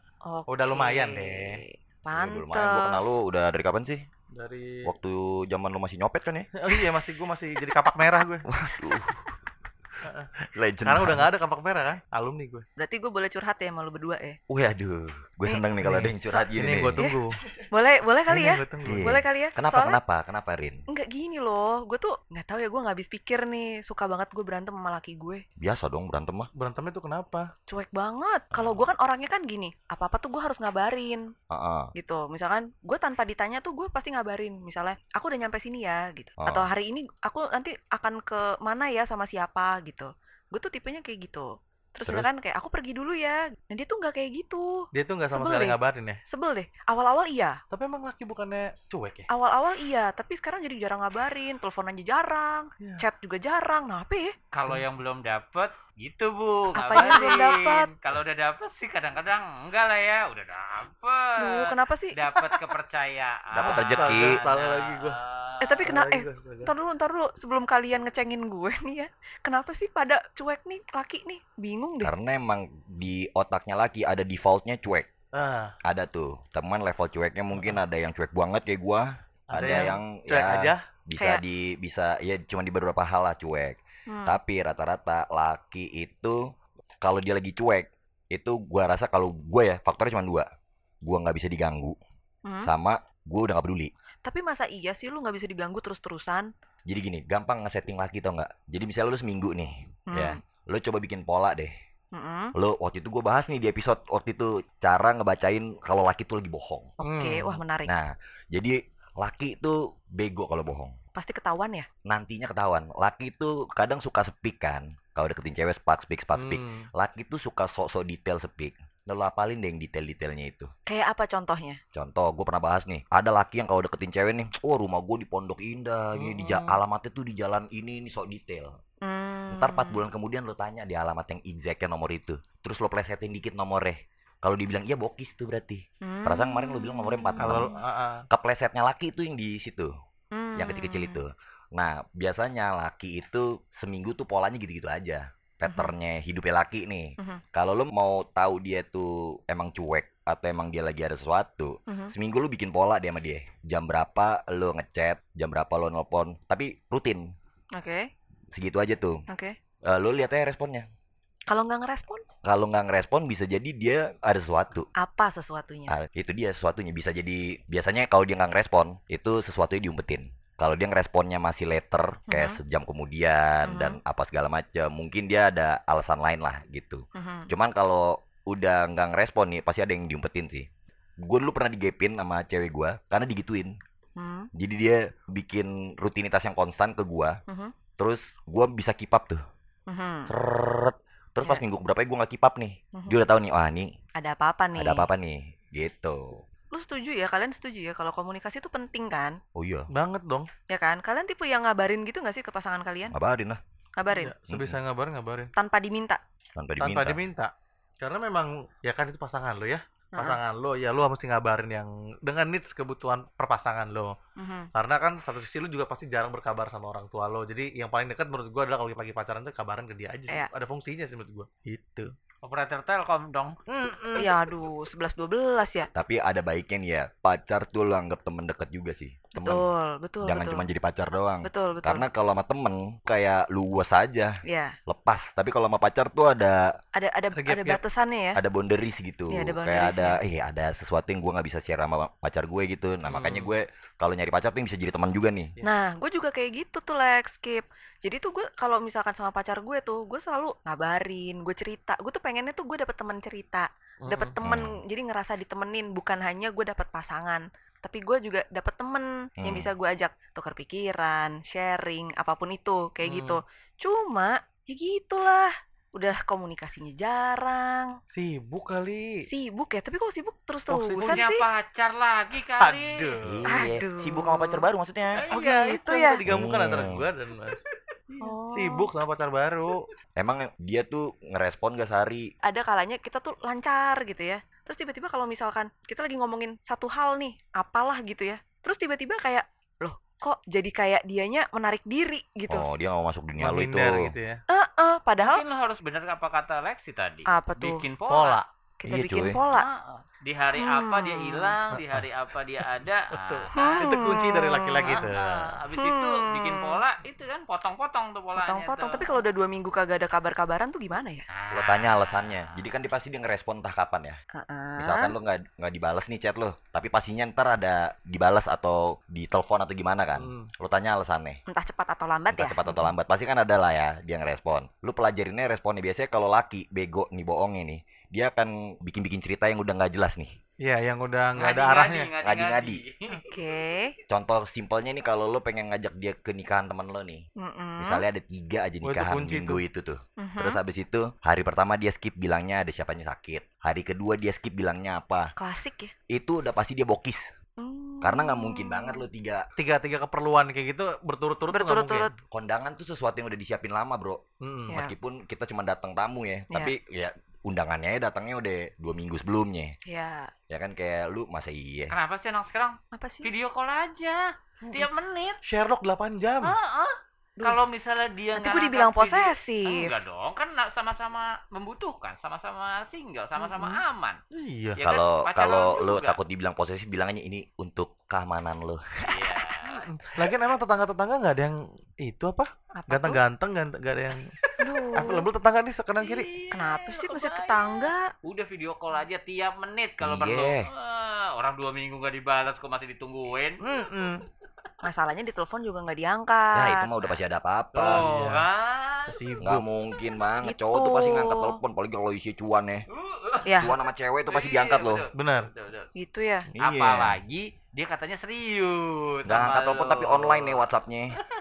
Oke. Udah lumayan deh. Ya, Pantes. udah lumayan gue kenal lu udah dari kapan sih? dari Waktu zaman lu masih nyopet kan ya? oh, iya masih gue masih jadi kapak merah gue Legend. sekarang udah nggak ada kapak merah kan alumni gue Berarti gue boleh curhat ya sama lu berdua ya. Wih aduh, Eh, gue seneng nih kalau ada yang curhat gini ini nih. gue tunggu Boleh, boleh kali Ini ya. yang gua tunggu. Iya. Boleh kali ya. Kenapa Soalnya kenapa kenapa Rin? Enggak gini loh, gue tuh nggak tahu ya gue nggak habis pikir nih, suka banget gue berantem sama laki gue, Biasa dong berantem mah. berantemnya tuh kenapa cuek banget. Kalau gue kan orangnya kan gini, apa apa tuh gue harus ngabarin Heeh. gitu. Misalkan gue tanpa ditanya tuh gue pasti ngabarin, misalnya aku udah nyampe sini ya gitu, Ah. atau hari ini aku nanti akan ke mana ya sama siapa gitu. Gue tuh tipenya kayak gitu. Terus, Terus? misalkan kayak aku pergi dulu ya, dan dia tuh nggak kayak gitu. dia tuh nggak sama Sebel sekali deh. ngabarin ya Sebel deh. Awal-awal iya, tapi emang laki bukannya cuek ya awal-awal iya, tapi sekarang jadi jarang ngabarin, telepon aja jarang, Iya. chat juga jarang. Nah, apa ya? Kalau yang belum dapet gitu bu Apa ngabarin. yang belum dapet? Kalau udah dapet sih kadang-kadang enggak lah ya Udah dapet Duh, kenapa sih? Dapet kepercayaan Dapat rezeki. Nah, Salah lagi gua. Eh tapi kenapa eh Apalagi gua, astaga. Ntar dulu, ntar dulu. Sebelum kalian ngecengin gue nih ya. Kenapa sih pada cuek nih laki nih? Bingung deh. Karena emang di otaknya laki ada defaultnya cuek. ah, Ada tuh teman level cueknya mungkin ada yang cuek banget kayak gua. Ada, Ada yang, cuek ya, aja bisa Kayak- di bisa ya cuma di beberapa hal lah cuek. Hmm. Tapi rata-rata laki itu kalau dia lagi cuek itu gua rasa kalau gua ya faktornya cuma dua. Gua nggak bisa diganggu Hmm. sama gua udah nggak peduli. Tapi masa iya sih lu nggak bisa diganggu terus-terusan? Jadi gini, gampang ngesetting laki tau nggak? Jadi misalnya lu seminggu nih, Hmm. ya, lu coba bikin pola deh. Mm-mm. Lu waktu itu gue bahas nih di episode waktu itu cara ngebacain kalau laki tuh lagi bohong. Oke, Hmm. wah menarik. Nah, jadi laki itu bego kalau bohong. Pasti ketahuan ya. Nantinya ketahuan. Laki itu kadang suka speak kan. Kalau deketin cewek spark speak spark speak. Hmm. Laki itu suka sok-sok detail speak. Nah, lu apalin deh yang detail-detailnya itu. Kayak apa contohnya? Contoh, gue pernah bahas nih, ada laki yang kalau deketin cewek nih, oh rumah gue di Pondok Indah, gini, di ja- Mm-mm. alamatnya tuh di jalan ini, ini sok detail. Hmm. Ntar 4 bulan kemudian lo tanya di alamat yang exactnya nomor itu. Terus lo plesetin dikit nomornya. Kalau dibilang iya bokis tuh berarti. Hmm. Perasaan kemarin lu bilang nomornya empat. kalau ah, ah. Keplesetnya laki itu yang di situ, Hmm. yang kecil-kecil itu. Nah, biasanya laki itu seminggu tuh polanya gitu-gitu aja. Patternnya hidupnya laki nih. Mhm. Kalau lo mau tahu dia tuh emang cuek atau emang dia lagi ada sesuatu, Mhm. seminggu lu bikin pola dia sama dia. Jam berapa lo ngechat, jam berapa lo nelpon, tapi rutin. Oke, Segitu aja tuh. oke. Eh, lo lihat aja responnya. Kalau nggak ngerespon, kalau nggak ngerespon bisa jadi dia ada sesuatu apa sesuatunya? Nah, itu dia sesuatunya bisa jadi biasanya kalau dia nggak ngerespon itu sesuatunya diumpetin kalau dia ngeresponnya masih later kayak Mhm. sejam kemudian Mhm. dan apa segala macam mungkin dia ada alasan lain lah gitu Mhm. cuman kalau udah nggak ngerespon nih pasti ada yang diumpetin sih gue dulu pernah digepin sama cewek gue karena digituin Hmm. jadi dia bikin rutinitas yang konstan ke gue Mhm. terus gue bisa keep up tuh Mhm. Seret. terus pas Iya. minggu berapa gue nggak keep up nih Mhm. dia udah tahu nih wah nih Ada apa-apa nih? ada apa-apa nih gitu Lu setuju ya? Kalian setuju ya kalau komunikasi itu penting kan? oh iya banget dong Ya kan? Kalian tipe yang ngabarin gitu nggak sih ke pasangan kalian? ngabarin lah Ngabarin Iya. Ya, sebisa ngabarin ngabarin tanpa diminta. tanpa diminta, tanpa diminta karena memang ya kan itu pasangan lo ya pasangan lo ya lo mesti ngabarin yang dengan needs kebutuhan perpasangan lo Mhm. karena kan satu sisi lo juga pasti jarang berkabar sama orang tua lo jadi yang paling dekat menurut gua adalah kalau lagi pacaran tuh kabarin ke dia aja sih Iya. ada fungsinya sih menurut gua itu Operator telkom dong Ya aduh, 11 12 ya. tapi ada baiknya nih ya pacar tuh lo anggap temen deket juga sih temen Betul, betul, jangan betul. cuma jadi pacar doang betul, betul. karena kalau sama temen kayak luas aja ya, lepas tapi kalau sama pacar tuh ada ada ada Ada gap, ada gap. batasannya ya. ada boundaries gitu Iya, ada kayak boundaries-nya. ada eh ada sesuatu yang gua nggak bisa share sama pacar gue gitu nah makanya Hmm. gue kalau nyari pacar tuh yang bisa jadi teman juga nih Nah, gue juga kayak gitu tuh Lex, skip. Jadi tuh gue kalau misalkan sama pacar gue tuh, gue selalu ngabarin, gue cerita. Gue tuh pengennya tuh gue dapet teman cerita, dapet temen. Jadi ngerasa ditemenin, bukan hanya gue dapet pasangan, tapi gue juga dapet temen yang Hmm. bisa gue ajak tukar pikiran, sharing, apapun itu kayak Hmm. gitu. Cuma ya gitulah, udah komunikasinya jarang. sibuk kali sibuk ya tapi kok sibuk terus Oh, sibuk. terusan Punya sih pacar lagi kali Aduh. Iya, Aduh. sibuk sama pacar baru maksudnya Oh, Iya, gitu itu ya. yang digabungkan Hmm. antara gua dan mas Oh. Sibuk sama pacar baru. Emang dia tuh ngerespon gak sehari? ada kalanya kita tuh lancar gitu ya terus tiba-tiba kalau misalkan kita lagi ngomongin satu hal nih apalah gitu ya terus tiba-tiba kayak loh kok jadi kayak dianya menarik diri gitu Oh, dia gak mau masuk dunia lu itu. Menghindar gitu ya. Eh, eh, padahal Mungkin lo harus bener apa kata Lexi tadi. Apa tuh? Bikin Pola. pola. kita Iya, bikin cuy. pola Hmm. Ah, Di hari apa dia hilang, di hari apa dia ada. Betul. gitu. Ah, Itu kunci dari laki-laki ah, tuh. ah. Abis itu Hmm. bikin pola, itu kan potong-potong tuh polanya. potong-potong tuh. tapi kalau udah dua minggu kagak ada kabar-kabaran tuh gimana ya Ah. Lo tanya alasannya. Jadi kan dia pasti dia ngerespon entah kapan ya. Heeh. Misalkan lo nggak nggak dibales nih chat lo, tapi pastinya ntar ada dibales atau ditelepon atau gimana kan? Hmm. Lo tanya alasannya. entah cepat atau lambat Entah ya cepat atau lambat pasti kan ada lah ya dia ngerespon. Lu pelajarinnya responnya biasanya kalau laki bego nih bohongnya nih, dia akan bikin-bikin cerita yang udah nggak jelas nih. Iya, yang udah nggak ada Ngadi-ngadi, arahnya. ngadi-ngadi. oke Contoh simpelnya nih kalau lu pengen ngajak dia ke nikahan temen lo nih. Mm-mm. Misalnya ada tiga aja Oh, itu nikahan kunci minggu tuh. itu tuh. Mhm. Terus habis itu hari pertama dia skip bilangnya ada siapanya sakit. Hari kedua dia skip bilangnya apa. klasik ya Itu udah pasti dia bokis. Hmm. Karena nggak mungkin banget lu tiga Tiga-tiga keperluan kayak gitu berturut-turut tuh nggak berturut-turut kondangan tuh sesuatu yang udah disiapin lama bro. mungkin. Iya. Ya. Mm. Meskipun kita cuma datang tamu ya, Iya. tapi ya undangannya ya datangnya udah dua minggu sebelumnya. ya Ya kan kayak lu masa iya. Kenapa sih anak sekarang apa sih video call aja tiap menit? Sherlock 8 jam. Oh. Ah, ah. Kalau misalnya dia Hmm. nanti nggak gue dibilang ngangkat video- posesif Enggak dong, kan na- sama-sama membutuhkan, sama-sama single, sama-sama Mm-mm. aman. Iya. Ya kan, Kalau pacaran kalau lu juga. takut dibilang posesif bilangnya ini untuk keamanan lu. Iya. Lagian emang tetangga-tetangga nggak ada yang itu apa? apa tuh? Ganteng-ganteng, ganteng nggak ada yang Aduh. available tetangga nih kanan kiri. Iya, kenapa sih masih kebayang. tetangga Udah video call aja tiap menit kalau Iya. perlu. Eh, orang dua minggu gak dibalas kok masih ditungguin. Hmm. Mm-mm. masalahnya di telepon juga nggak Ah. diangkat Nah, itu mah udah pasti ada apa-apa. Tuh iya. kan. Sibuk. Nggak mungkin banget. Cowok Gitu. tuh pasti ngangkat telepon paling kalau isi cuan ya. Uh, uh. ya Cuan sama cewek tuh pasti Iya, diangkat loh. betul, Benar. betul, betul. gitu ya Iya. Apalagi dia katanya serius. Nggak sama angkat telepon lo. tapi online ya, nih WhatsApp-nya.